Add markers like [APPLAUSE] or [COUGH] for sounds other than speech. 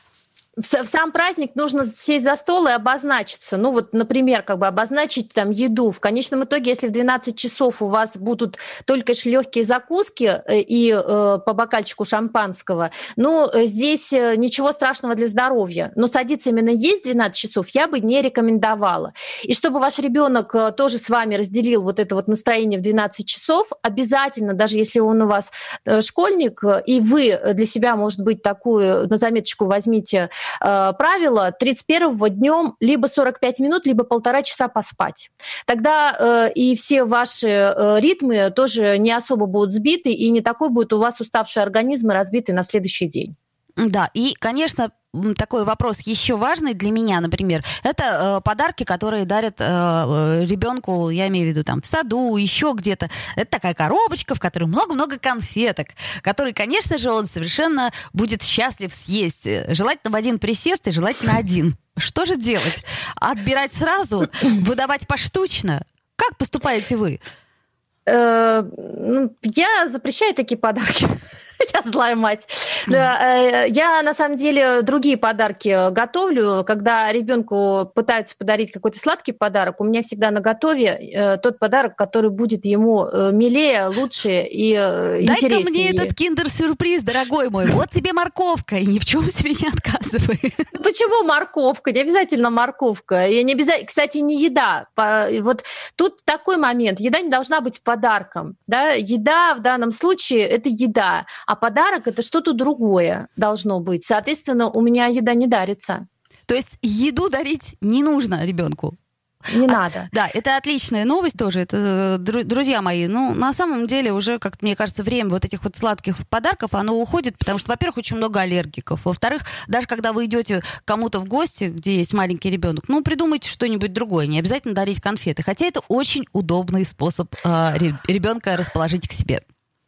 в, сам праздник нужно сесть за стол и обозначиться. Ну вот, например, как бы обозначить там еду. В конечном итоге, если в 12 часов у вас будут только лишь легкие закуски э, и э, по бокальчику шампанского, ну э, здесь э, ничего страшного для здоровья. Но садиться именно есть 12 часов я бы не рекомендовала. И чтобы ваш ребенок тоже с вами разделил вот это вот настроение в 12 часов, обязательно, даже если он у вас школьник, и вы для себя, может быть, такую на заметочку возьмите э, правило 31-го днем либо 45 минут, либо полтора часа поспать. Тогда э, и все ваши э, ритмы тоже не особо будут сбиты, и не такой будет у вас уставший организм и разбитый на следующий день. Да, и, конечно, такой вопрос еще важный для меня, например, это э, подарки, которые дарят э, э ребенку, я имею в виду там в саду, еще где-то. Это такая коробочка, в которой много-много конфеток, которые, конечно же, он совершенно будет счастлив съесть. Желательно в один присест и желательно один. Что же делать? Отбирать сразу, выдавать поштучно? Как поступаете вы? Э, ну, я запрещаю такие подарки. [LAUGHS] Я злая мать. Э, я на самом деле другие подарки готовлю. Когда ребенку пытаются подарить какой-то сладкий подарок, у меня всегда на готове э, тот подарок, который будет ему э, милее, лучше и интереснее. Дай-ка мне этот киндер-сюрприз, дорогой мой. Вот тебе морковка, и ни в чем себе не отказывай. Почему морковка? Не обязательно морковка. И не обязательно, кстати, не еда. Вот тут такой момент. Еда не должна быть подарком. Да? Еда в данном случае – это еда а подарок это что-то другое должно быть. Соответственно, у меня еда не дарится. То есть еду дарить не нужно ребенку? Не а, надо. Да, это отличная новость тоже. Это, друзья мои, ну, на самом деле уже, как мне кажется, время вот этих вот сладких подарков, оно уходит, потому что, во-первых, очень много аллергиков. Во-вторых, даже когда вы идете кому-то в гости, где есть маленький ребенок, ну, придумайте что-нибудь другое. Не обязательно дарить конфеты. Хотя это очень удобный способ э, ребенка расположить к себе.